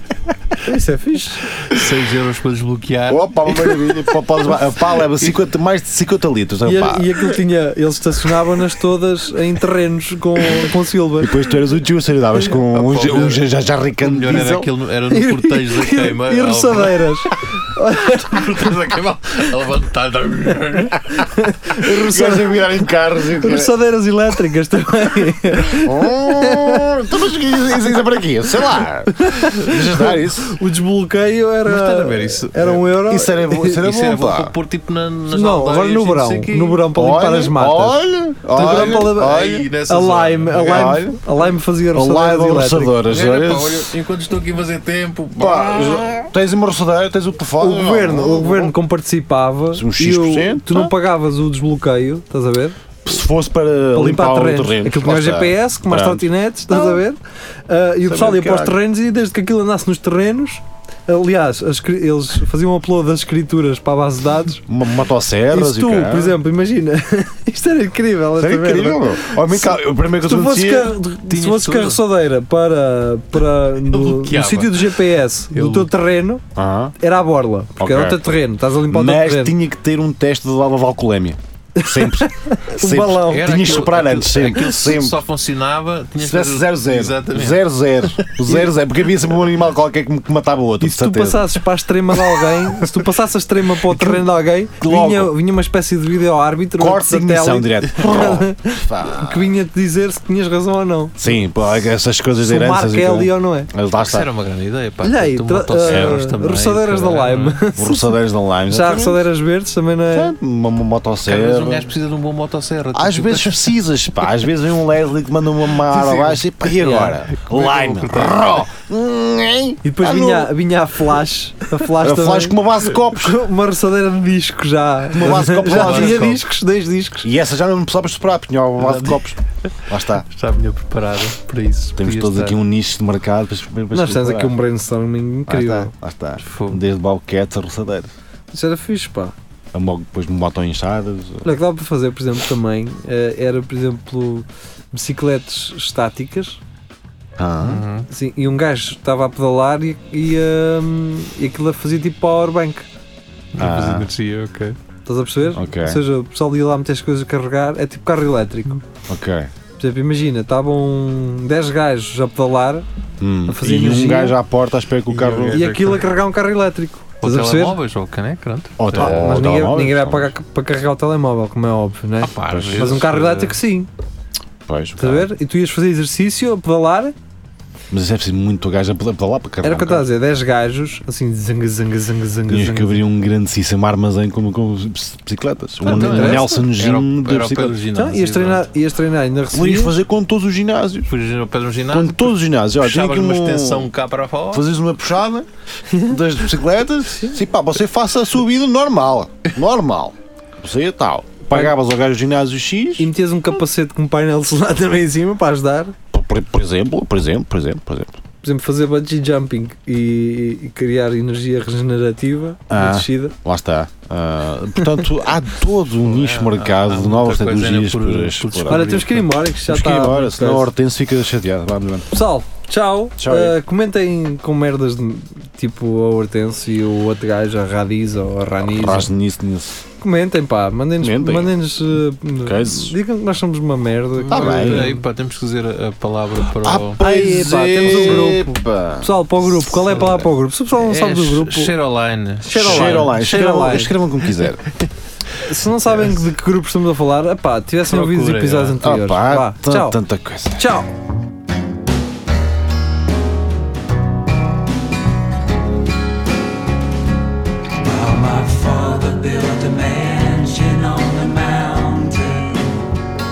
isso é fixe. 6 euros para desbloquear. Opa, uma maravilha. Pá, podes- a pá leva 50, mais de 50 litros. E, opá. a- e aquilo tinha, eles estacionavam-nas todas em terrenos com, com E silver. depois tu eras o juicer e davas com Ah, um, pá, ja- um o ja- já, já O ricando melhor era, diesel. aquele, era no cortejo da queima. e, e roçadeiras. No cortejo da queima, a levantar. Os gajos a virar em carros. e o cara- roçadeiras elétricas também. Oh, Então, mas isso isso é para quê? Sei lá. Deixas dar isso. O desbloqueio era. Mas estás a ver, isso- Era um euro. Isso era bom. Isso era Isso é bom, bom para pá. pôr tipo na, nas Não, agora aldeias no e não verão. sei quê. No verão para limpar as matas. Olha, olha, verão para- olha. Aí, nessa a, zona. Lime, a, Lime, a Lime fazia Olá, roçadeiras elétricas. roçadoras. Era, olha. pá, olha, enquanto estou aqui a fazer tempo, Pá, pá, jo- tens uma roçadeira, tens o telefone. O governo, o governo como participava, Uns e o, 6%, tu não tá? pagavas o desbloqueio, estás a ver? Se fosse para, limpar, para limpar o terrenos. terreno. Aquilo tinha lá o está. GPS, com mais Pronto. trotinetes, estás a ver? Ah, e o pessoal ia para os terrenos e desde que aquilo andasse nos terrenos, aliás, as escri- eles faziam um upload das escrituras para a base de dados. Uma E motosserras se e tu, o caralho. por exemplo, imagina, isto era incrível. Isso esta É era merda. incrível. meu. Homem, cá, é? o primeiro Se que tu fosses, acontecia. car se tinhas fosses tudo. carroçadeira para, para no, no bloqueava. sítio do GPS Eu- do teu terreno, Aham. era a borla, porque era o Ok. teu terreno, estás a limpar o teu Mas terreno. tinha que ter um teste de lava valcolémia. Sempre. Sempre. balão. Tinhas Era de aquilo- soprar aquilo- antes, sempre. aquilo sempre. Só funcionava. Se tinhas tivesse que- 0 0 Exatamente. 0 0 0 0 porque havia sempre um animal qualquer que que matava o outro. E de se tu certeza. passasses para a extrema de alguém, se tu passasses a extrema para o terreno de alguém, Logo. vinha, vinha uma espécie de vídeo árbitro ou de Corte de ignição satélite direto. que vinha-te dizer se tinhas razão ou não. Sim, pô, é essas coisas de Se o heranças. Marco e é tudo. ali ou não é. Mas Lá Isso era está. uma grande ideia, pá. Olha aí, Tu tra- motosserras ah, também, roçadeiras da caralho, Lime. não é? Roçadeiras da um Lime. Já exatamente. roçadeiras verdes também não é. Sim, Uma uma Cara, mas um motosserra. gajo precisa de um bom motosserra. Às tipo, vezes precisas, pá. Às vezes vem um Leslie que manda uma mara abaixo e pá, e agora? é Lime. Ró. E depois Ah, vinha, não. vinha a flash, a flash A também. flash com uma base de copos. uma roçadeira de disco já. Uma base de copos já lá, tinha Vasco. discos, dois discos. E essa já não precisava superar, tinha uma base de copos. Lá está. Está melhor preparada para isso. Temos Podia todos estar. aqui um nicho de mercado. Para, para Nós temos aqui um Lá brainstorming incrível. Ah, está, lá está. Fogo. Desde balquetes a roçadeiras. Isso era fixe, pá. A mo- Depois moto inchadas. Olha, o que dava para fazer, por exemplo, também eh, era, por exemplo, bicicletas estáticas. Ah. Uhum. Assim, e um gajo estava a pedalar e, e, hum, e aquilo a fazer tipo powerbank. Não Ah. fazia energia, ok. Estás a perceber? Ok, Ou seja, o pessoal ia lá meter as coisas a carregar, é tipo carro elétrico. ok. Por exemplo, imagina, estavam 10 gajos a É pedalar Hum. A fazer E um energia. gajo à porta à espera que o E carro. eu- e aquilo a carregar um carro elétrico. Ou Estás a perceber? telemóveis ou caneca, pronto. Ou Pá, É, tal- mas ou ninguém, telemóveis, ninguém vai são- pagar para carregar o telemóvel, como é óbvio, não é? Ah, pá, às Mas um vezes, carro eh, tá. elétrico sim, Pois, estás a ver? E tu ias fazer exercício a pedalar Mas isso é preciso muito gajo a peda- pedalar para carregar. Era o que eu um carro. estava a dizer, 10 gajos, assim, zanga, zanga, zanga, zanga, Tinhas que zanga. abrir um grandíssimo armazém com, com bicicletas. Um então era- Nelson Era, Gin de o- era o pé do bicicletas. ginásio. Então, ias treinar, ias treinar ainda Podias recebias, fazer com todos os ginásios. Fugias ao pé de um Com ginásio. todos os ginásios. Olha, tinha Puxavas aqui uma um- extensão cá para fora. Fazes uma puxada das bicicletas. Sim, pá, você faça a subida normal. Normal. Você é tal. Pagavas ao gajo do ginásio X, E metias um capacete com um painel solar também em cima para ajudar. Por por, por exemplo, por exemplo, por exemplo, por exemplo. exemplo, fazer bungee jumping e, e criar energia regenerativa na Ah. descida. Lá está. Ah, portanto, há todo um Ah, nicho mercado há de muita novas né, coisa ainda tecnologias por- por, explorar. por descobrir. Olha, temos que ir embora, que já tá, Temos que está. ir embora, muito senão a coisa. Hortense fica chateada. Vamos, vamos. Pessoal, tchau. Tchau. Ah, comentem com merdas de- tipo a Hortense e o outro gajo, a Radiz ou a Raniz. Rasne nisso, nisso. Comentem, pá, mandem-nos. Comentem. Mandem nos Cases. digam que nós somos uma merda. Tá que- bem. Aí, pá, temos que dizer a a palavra para Ah, o. Ai, Tá pá, temos um grupo. é, Epa. Pessoal, para o grupo, qual é a palavra para o grupo? Se o pessoal não É, sabe do grupo, Share online. Cheiro online. Cheiro online. Cheiro Escrevam- online. Escrevam como quiser. se não sabem de que grupo estamos a falar, pá, tivessem ouvido os Procurem, episódios é. Ah, anteriores. pá, Tá, Vá, tan- tchau. tanta coisa. Tchau. While my father built a mansion on the mountain,